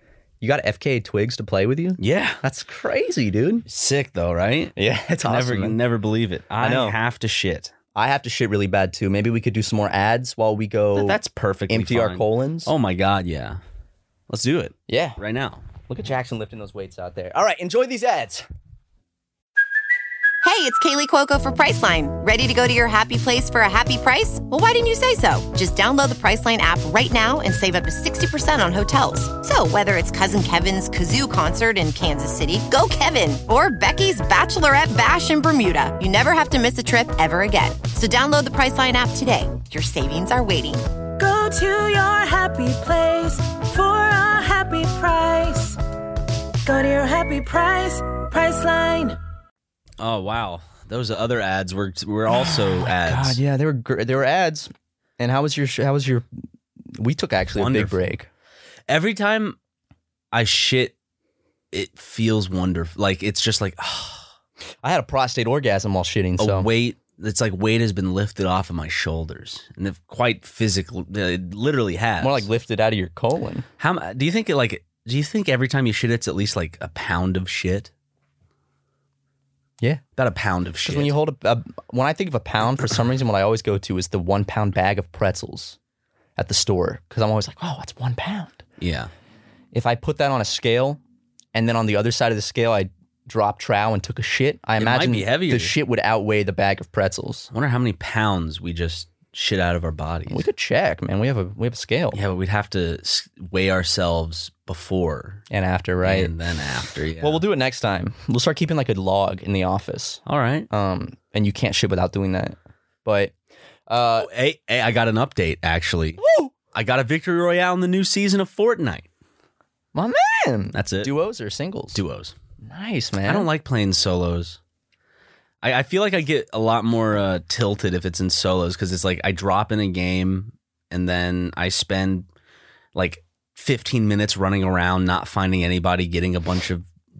You got FK Twigs to play with you? Yeah, That's crazy, dude. sick though, right? Yeah, it's never, awesome. man. never believe it. I, know. have to shit. I have to shit really bad too. Maybe we could do some more ads while we go Th- that's perfectly empty our fine. colons. Oh my god, yeah. Let's do it yeah. right now. Look at Jackson lifting those weights out there. All right, enjoy these ads. Hey, it's Kaylee Cuoco for Priceline. Ready to go to your happy place for a happy price? Well, why didn't you say so? Just download the Priceline app right now and save up to 60% on hotels. So, whether it's Cousin Kevin's Kazoo concert in Kansas City, go Kevin, or Becky's Bachelorette Bash in Bermuda, you never have to miss a trip ever again. So, download the Priceline app today. Your savings are waiting. Go to your happy place for a happy price. Go to your happy price, Priceline. Oh wow, those other ads were were also God, ads. yeah, there were gr- there were ads. And how was your sh- how was your? We took actually a big Wonderful. break. Every time I shit, it feels wonderful. Like it's just like I had a prostate orgasm while shitting. a So weight. It's like weight has been lifted off of my shoulders, and it quite physical. uh, It literally has. more like lifted out of your colon. how mu- do you think it like? Do you think every time you shit, it's at least like a pound of shit? Yeah. about a pound of shit. Because when you hold a, a when I think of a pound, for some reason, what I always go to is the one pound bag of pretzels at the store. Because I'm always like, oh, that's one pound. yeah, If I put that on a scale, and then on the other side of the scale, I dropped trow and took a shit, I It might imagine be heavier. the shit would outweigh the bag of pretzels. I wonder how many pounds we just shit out of our bodies. We could check, man. We have a we have a scale. Yeah, but we'd have to s- weigh ourselves before And after, right? and then after. Yeah. Well, we'll do it next time. We'll start keeping like a log in the office. All right. Um, and you can't shit without doing that. But uh, Oh, Hey, hey, I got an update actually. I got a victory royale in the new season of Fortnite. my man, That's it. duos or singles? Duos. nice, man. I don't like playing solos. I, I feel like I get a lot more uh, tilted if it's in solos because it's like I drop in a game and then I spend like 15 minutes running around, not finding anybody, getting a bunch of